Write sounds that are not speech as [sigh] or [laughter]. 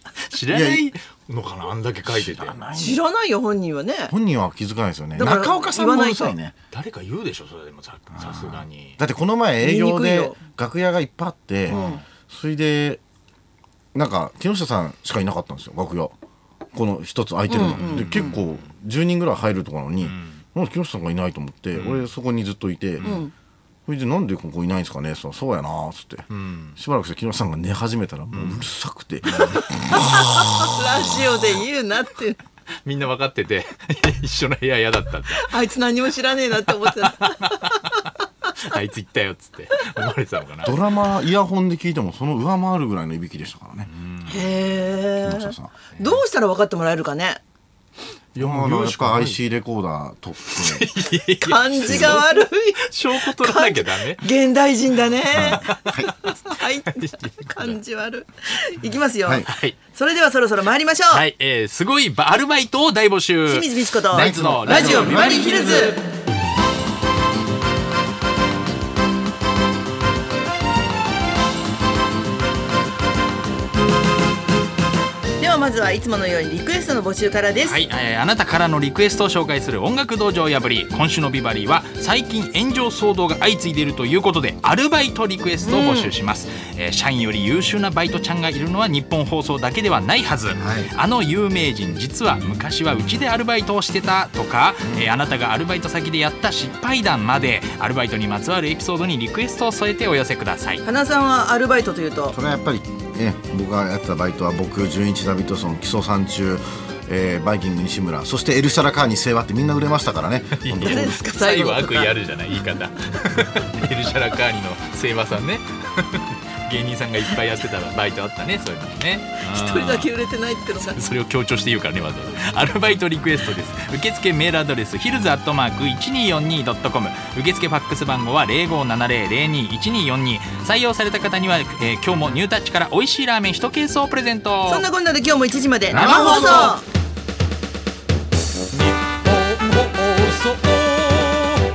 知らないのかなあんだけ書いてて知らないよ本人はね本人は気づかないですよねだから中岡さんもうるさい言ね誰か言うでしょそれでもささすがにだってこの前営業言いにくいでよ楽屋がいっぱいあって、それでなんか木下さんしかいなかったんですよ楽屋この一つ空いてるの、で結構10人ぐらい入るとこなのに、なんか木下さんがいないと思って、俺そこにずっといて、それで「なんでここいないんですかね?」そのそうやな」っつって、しばらくして木下さんが寝始めたらもううるさくて、ラジオで言うなってみんな分かって [laughs] て一緒の部屋嫌だったってあいつ何も知らねえなって思ってたあいつ行ったよっつって思われてたのかなドラマイヤホンで聞いてもその上回るぐらいのいびきでしたからね、へえ木下さん。どうしたら分かってもらえるかねいやまあやっぱ IC レコーダーとって。感じが悪い証拠取らなきゃダメ現代人だねはい感じ悪いいきますよ、はいはいそれではそろそろ参りましょう、はい、えー、すごいバアルバイトを大募集清水美智子とナイツのラジオビバリーヒルズではまずはいつものようにリクエストの募集からです、はい、えーあなたからのリクエストを紹介する音楽道場破り今週のビバリーは最近炎上騒動が相次いでいるということでアルバイトリクエストを募集します、えー社員より優秀なバイトちゃんがいるのは日本放送だけではないはず、あの有名人実は昔はうちでアルバイトをしてたとか、えーあなたがアルバイト先でやった失敗談までアルバイトにまつわるエピソードにリクエストを添えてお寄せください花さんはアルバイトというとそれはやっぱりえ僕がやってたバイトは僕純一ダビッドソン木曽さん中、えーバイキング西村そしてエルシャラカーニ清和ってみんな売れましたからね本当誰ですか最最後後の悪意あるじゃない言い方エルシャラカーニの聖和さんね芸人さんがいっぱいやってたらバイトあったねそういうのもね一人だけ売れてないってのがそれを強調して言うからねわざわざアルバイトリクエストです受付メールアドレスヒルズアットマーク 1242.com 受付ファックス番号は0570021242採用された方には、えー今日もニュータッチから美味しいラーメン1ケースをプレゼントそんなこんなで今日も1時まで生放送